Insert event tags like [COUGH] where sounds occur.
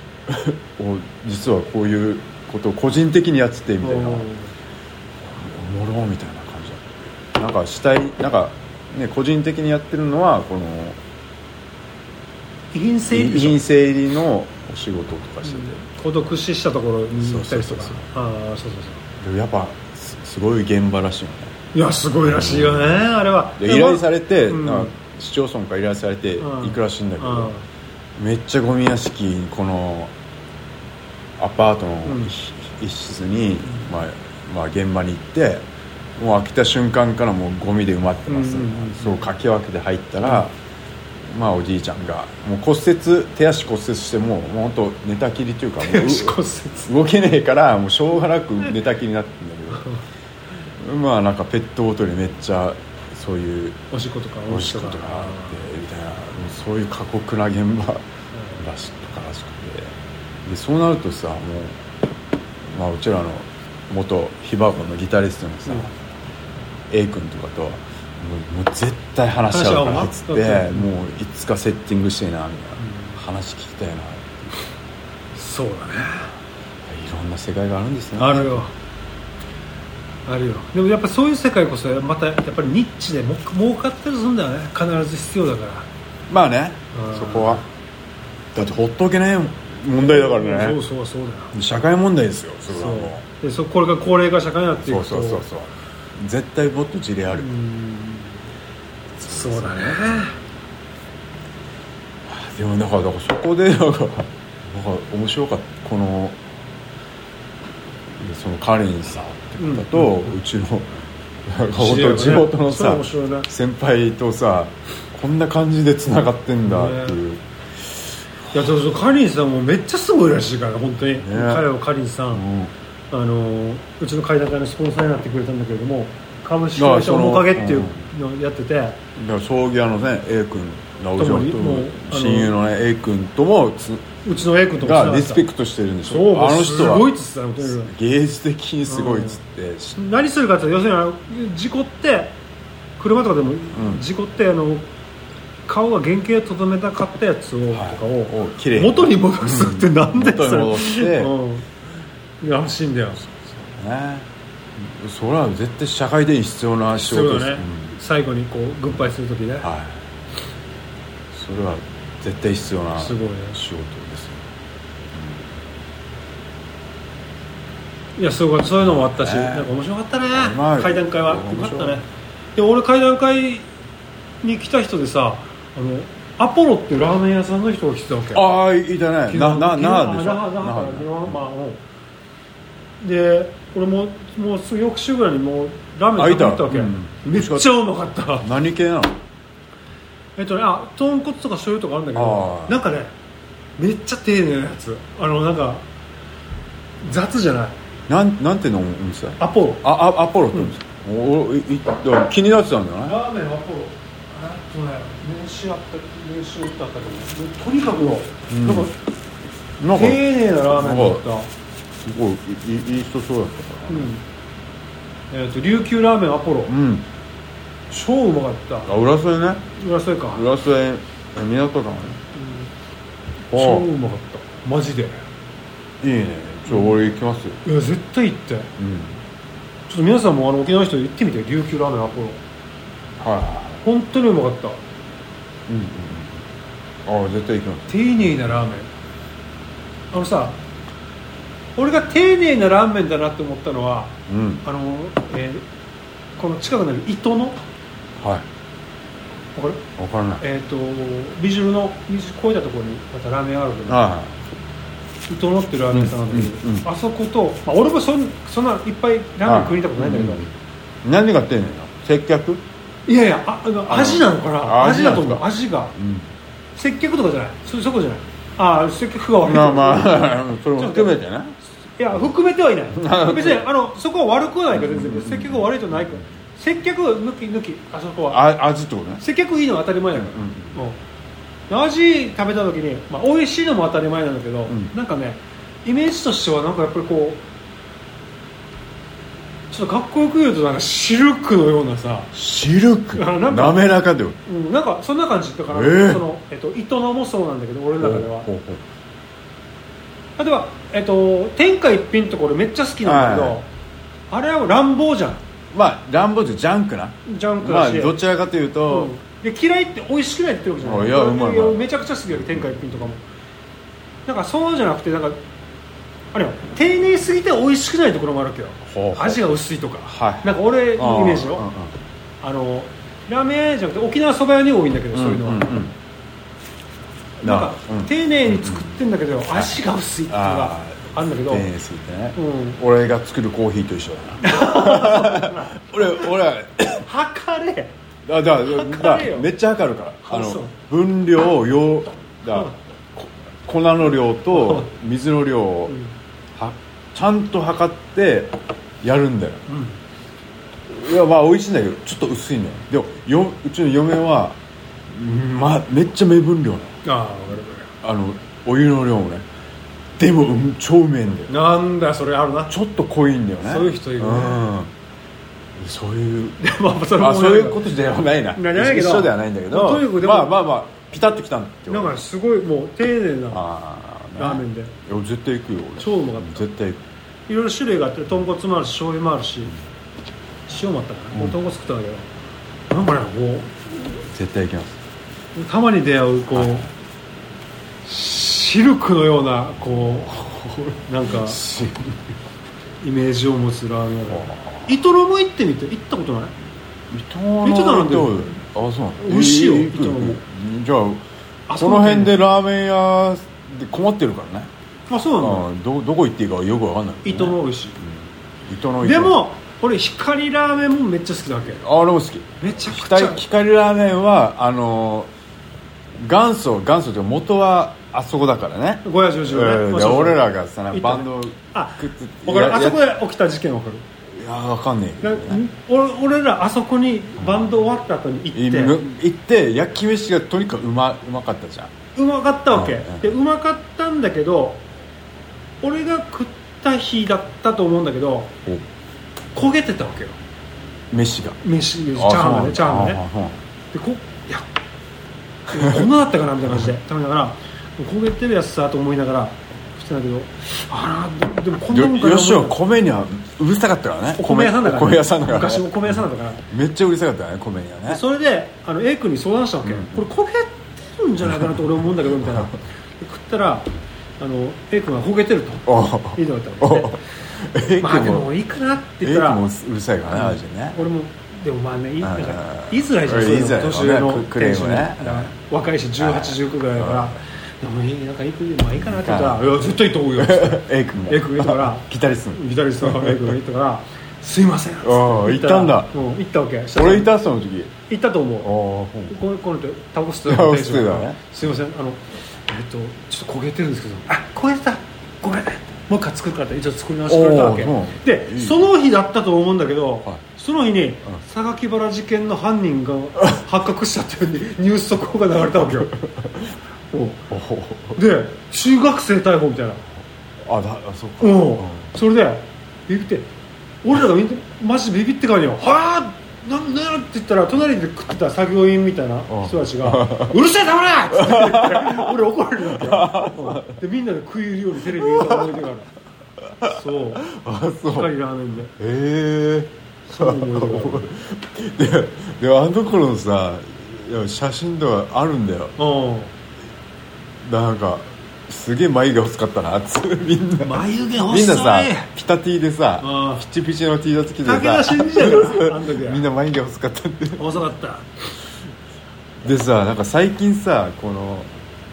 お実はこういうことを個人的にやってて」みたいな。おもろみたいな感じだったなんか死体なんかね個人的にやってるのはこの遺品整理遺でしょ品整理のお仕事とかして孤独死したところに行ったりとかそうそうそうああそうそうそて、でやっぱすすごい現場らしいよねういやすごいらしいよねあれはで依頼されて、うんなんか市町村から依頼されてうん行くらしいんだけあど、めっちゃゴミ屋敷にこのアパートうのん一一室に、まあまあ、現場に行ってもう開けた瞬間からもうゴミで埋まってます、うんうんうんうんそうかき分けて入ったら、まあおじいちゃんがもう骨折手足骨折してもうもう本当寝たきりというかも手足う骨折動けねえからもうしょうがなく寝たきりになってんだけどまあなんかペットボトルにめっちゃそういうおしっことかおしいことがあってみたいなそういう過酷な現場らしとからしくてでそうなるとさもう、まあ、うちらの元ヒバゴンのギタリストのうさ、ん A 君とかともうもう絶対話し合うからっ話しつっ合うわてうんもういつかセッティングしてえなみたいな、う話聞きたいないそうだねろんな世界があるんですねあるよあるよでもやっぱそういう世界こそまたやっぱりニッチでも儲かったりするんだよね必ず必要だからまあねうんそこはだってほっとけない問題だからそうねそうそうだよ社会問題ですよそれはそもううでそこれが高齢化社会になっていそうくとそうそうそう絶対もっと事例ある、うんそうだねでもなんかだからそこでなんかなんか面白かったこのそのカレンさんって方と、うちのなんか本当地元のさ、そう面白いね先輩とさこんな感じでつながってんだっていう、いやそうそうカリンさんもめっちゃすごいらしいから本当に、彼はカリンさん、うんあのうちの会談会のスポンサーになってくれたんだけれども株式会社のおかげっていうのをやってて、だから葬儀屋のね A 君直ちゃんとももうあとの親友のね A 君ともつうちの A 君ともがリスペトクトしてるんでしそうょあの人すごいっはつってたよとにかく芸術的にすごいっつって、何するかって要するにあの事故って車とかでもん事故ってあの顔が原型をとどめたかったやつを、とかをを綺麗元に戻すってなんで元に戻そしれてうん、らしいんだよねそれは絶対社会で必要な仕そう事だですね、最後にこうグッバイする時ね、うんはいそれは絶対必要な仕す事ごいでねすよいやそうかそういうのもあったし、ねなんか面白かったねうまい会談会はよ面かっ白いたねで俺会談会に来た人でさあのアポロっていうラーメン屋さんの人が来てたわけああいたねなななあでしょ那覇那那覇覇だよまあうんで俺ももうすぐ翌週ぐらいにもうラーメン食べに行ったわけ、あいたうんめっちゃうまかった何系なのえっとねあ豚骨とか醤油とかあるんだけどあーなんかねめっちゃ丁寧なやつあのなんか雑じゃないなんなんてのお店だアポロああアポロってお店、おおいいだから気になってたんじゃないラーメンアポロあえっとね名刺あった名刺売ってあったけどとにかく、んなんかなんか丁寧なラーメンだった、すごいいいいい人そうだったかうんえっと琉球ラーメンアポロ、らうん超うまかったあ浦添ね浦添か、浦添港だねあ超うまかったマジでいいねちょ俺行きますよいや絶対行ってちょうんっと皆さんもあの沖縄の人行ってみて琉球ラーメンアポロはいは本当にうまかったいうんうんあ絶対行きます丁寧なラーメンあのさ俺が丁寧なラーメンだなって思ったのはうんあの、えーこの近くにある糸のはいこれ分からないえっ、とビジュルの水越えたところにまたラーメン屋があるけどは糸のっていうラーメン屋さんなんだけど、うんうんうんあそこと、まあ、俺もそんそんないっぱいラーメン食いに行ったことないんだけど、はいうんい何が丁寧なの接客いやいやああのあ味なのかなあ味だと思う味がうん接客とかじゃないそそこじゃないああ接客が悪いとかまあ [LAUGHS] まあそれも含めてねいや含めて [LAUGHS] はいなあい別にあのそこは悪くはないから全うん然接客が悪いとないから接客抜き抜きあそこはあ味ってことね接客いいのは当たり前だから、うん味食べた時に、まあ、美味しいのも当たり前なんだけど、うんなんかねイメージとしてはなんかやっぱりこうちょっとかっこよく言うとなんかシルクのようなさ、シルクあなんか滑らかでようん、なんかそんな感じだから、えーそのえっと、糸のもそうなんだけど俺の中ではほうほう例えば、えっと、天下一品ってこれめっちゃ好きなんだけど、はいあれは乱暴じゃんまあ乱暴ってジャンクなジャンクまだあし、どちらかというとうんで嫌いって美味しくないって言ってるわけじゃあいないやうまいうまいめちゃくちゃ好きよ天下一品とかもなんかそうじゃなくてなんかあれよ丁寧すぎて美味しくないところもあるわけどほうほう味が薄いとかはいなんか俺のイメージうんうよんあのラーメン屋じゃなくて沖縄そば屋に多いんだけど、そういうのは、んんんなんなかあ、うん丁寧に作ってんだけど、味が薄いっていうのがあるんだけど、丁寧すぎてね、うん俺が作るコーヒーと一緒だ [LAUGHS] な俺俺測れだだだ測れよめっちゃ測るからあそうの分量量だ、うんこ粉の量と水の量をうんはちゃんと測ってやるんだようんいやまあ美味しいんだけどちょっと薄いんだよでもようちの嫁は、まあ、めっちゃ目分量なのああ分かる分かあのお湯の量もねでもうん超うめえんだよるなんだよそれあるなちょっと濃いんだよねそういう人いるねうんそ [LAUGHS] ういうまあそれもあそういうことではないななないけど一緒ではないんだけまどあとにかくでもまあまあまあピタッときたんってなんかすごいもう丁寧なあーねラーメンでいや絶対行くよ俺超うまかった絶対行くいろいろ種類があって豚骨もあるし醤油もあるし塩もあったかな、うん豚骨食ったんだけどなんかね絶対行きますこうたまに出会うこう、シルクのようなこう [LAUGHS] なんかイメージを持つラーメン屋だイトロも行ってみて行ったことない伊藤の伊藤なんてあそうなんだ美味しいよえー行く伊藤もうんじゃああこそうのなんだ辺でラーメン屋で困ってるからねあそうなんだあーどどこ行っていいかよくわかんないイトロ美味し伊藤のい伊藤でも俺光ラーメンもめっちゃ好きなわけあ俺も好きめちゃくちゃ光光ラーメンはあのー元祖元祖というか元はあそこだからね5夜10時うんで俺らがさバンドあくっつってわかるやあそこで起きた事件わかるいやわかんねえけなどん俺俺らあそこにバンド終わった後に行ってい行って焼き飯がとにかくうまうまかったじゃんうまかったわけ、うんうんでうまかったんだけど俺が食った日だったと思うんだけど焦げてたわけよ飯が飯飯チャあーハンがそうねチャーハンがねあそうでこいやこんなだったかなみたいな感じで食べながら焦げてるやつさと思いながらしてたけどあらでもこんなもんかよなよしお米にはうるさかったからねお米屋さんだから、お米屋さんだから昔お米屋さんだったからめっちゃうるさかったからね米にはねそれであの A 君に相談したわけ、うんこれ焦げてるんじゃないかなと俺思うんだけどみ [LAUGHS] たいなで食ったらあの A 君が焦げてるとおいいのだったのでおエイまあクでもももういいかなってエイ言っクたらもうるさいからね味ね俺もでもまあねいなんうんか言いづらいじゃんうんそういう言いづらいよの年上ねのククレームね店主にだから若いし1819ぐらいだからでもいいなんかいくまあいいかなって言ったら「ういや絶対いいと思 [LAUGHS] うよ」エイ君もエイ君いたからギタリストギタリストのエイ君が言ったから「すいません」ああ言ら行ったんだうん行ったわけしたら俺いたその時行ったと思うああほこのこの人タバコ吸ってた店主タバコ吸ってたがね「すいませんあのえっとちょっと焦げてるんですけどあ焦げてたごめんねもう一回作るから」って一応作り直してくれたわけおーうんでいいその日だったと思うんだけどはいその日に榊原事件の犯人が発覚したっていうニュース速報が流れたわけ [LAUGHS] ようおほんで中学生逮捕みたいなあだあそっかうんそれでビビって俺らがみんなマジビビってからには「はあなんなんや?」って言ったら隣で食ってた作業員みたいな人たちが「うるせえ黙れ!」って言って俺怒られるわ [LAUGHS] け、うんでみんなで食い入るようにテレビ見た思い出があるそうあそ深ういラーメンでええそういう思い出があるででもあの頃のさいや写真とかあるんだよなんかすげえ眉毛細かったなっつう [LAUGHS] みんうなん眉毛細いみんなさピタ T でさうんピチピチの T シャツ着て武田さ信じたからあの時はみんな眉毛細かったんで細かったでさなんか最近さこの